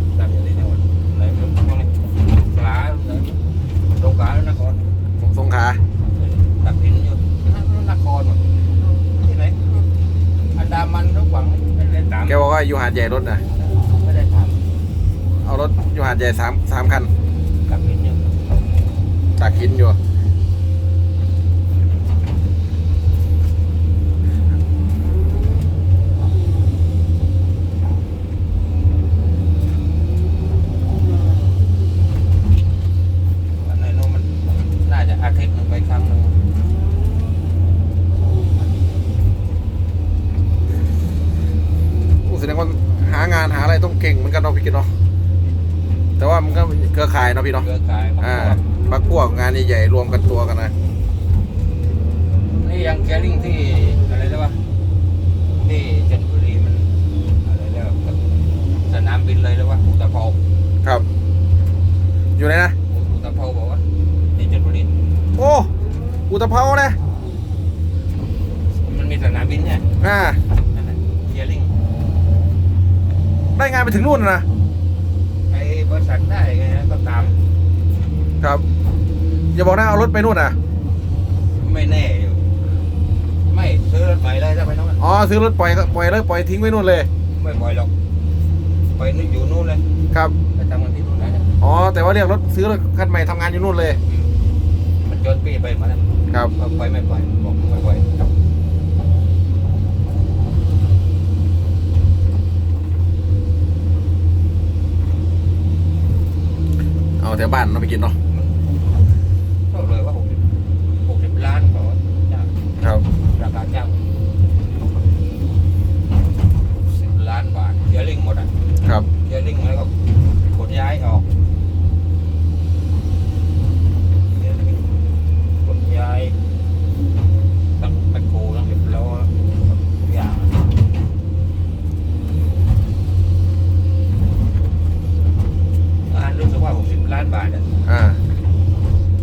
แต่อยู่ที่จังหวัดไหนไม่รู้ตรงนี้สลาไหนสงขลานคร สงขลา ตักหินอยู่นนครหมดที่ไหน บ อกว่าอยู่หาดใหญ่รถนะไม่ได้ถามเอารถอยู่หาดใหญ่สามสามคันกับนิดนึงตากหินอยู่ อันไหนโน้นมันน่าจะอาทิตย์หนึ่งไปครั้งหนึ่ง อู้แสดงว่าหางานหาอะไรต้องเก่งเหมือนกันเนาะพี่กินเนาะแต่ว่ามันก็เครือข่ายเนาะพี่เนาะเครือข่ายบางอ่าคนพักพวกงานใหญ่ๆรวมกันตัวกันนะนี่ยังแคริ่งที่อะไรได้ปะที่จันทบุรีมันอะไรเรียกว่าสนามบินเลยแล้ววะอุตภเปาครับ อยู่ไหนนะอุตภเปาบอกว่าที่จันทบุรีโอ้อุตภเปาเลยมันมีสนามบินเนี่ยอ่านั่นแหละแคริ่งได้งานไปถึงนู่นนะ ไอ้บริษัทได้ไงนะก็ตาม ครับ อย่าบอกนะเอารถไปนู่นนะไม่แน่อยู่ ไม่ซื้อรถใหม่เลยถ้าไปน้องอ๋อซื้อรถปล่อยก็ปล่อยแล้วปล่อยทิ้งไว้นู่นเลย ไม่ปล่อยหรอกไปนึกอยู่นู่นเลยครับ ไปทำงานที่นู่นนะอ๋อแต่ว่าเรียกรถซื้อรถคันใหม่ทำงานอยู่นู่นเลย มันจนปีไปมาแล้วครับก็ไปไม่ปล่อยบอกไม่ปล่อยเอาแถวบ้านเราไปกินเนาะ เท่าเลยว่าหกสิบหกสิบล้านขอจ้าง ครับ ราคาจ้างสิบล้านบาทเชียร์ลิงหมดอะ ครับ เชียร์ลิงแล้วก็ขนย้ายออกเชียร์ลิงขนย้ายตั้งแบคโคตั้งเรียบร้อยทุกอย่างงานรู้สึกว่าหกสิบล้านบาทอะ อ่า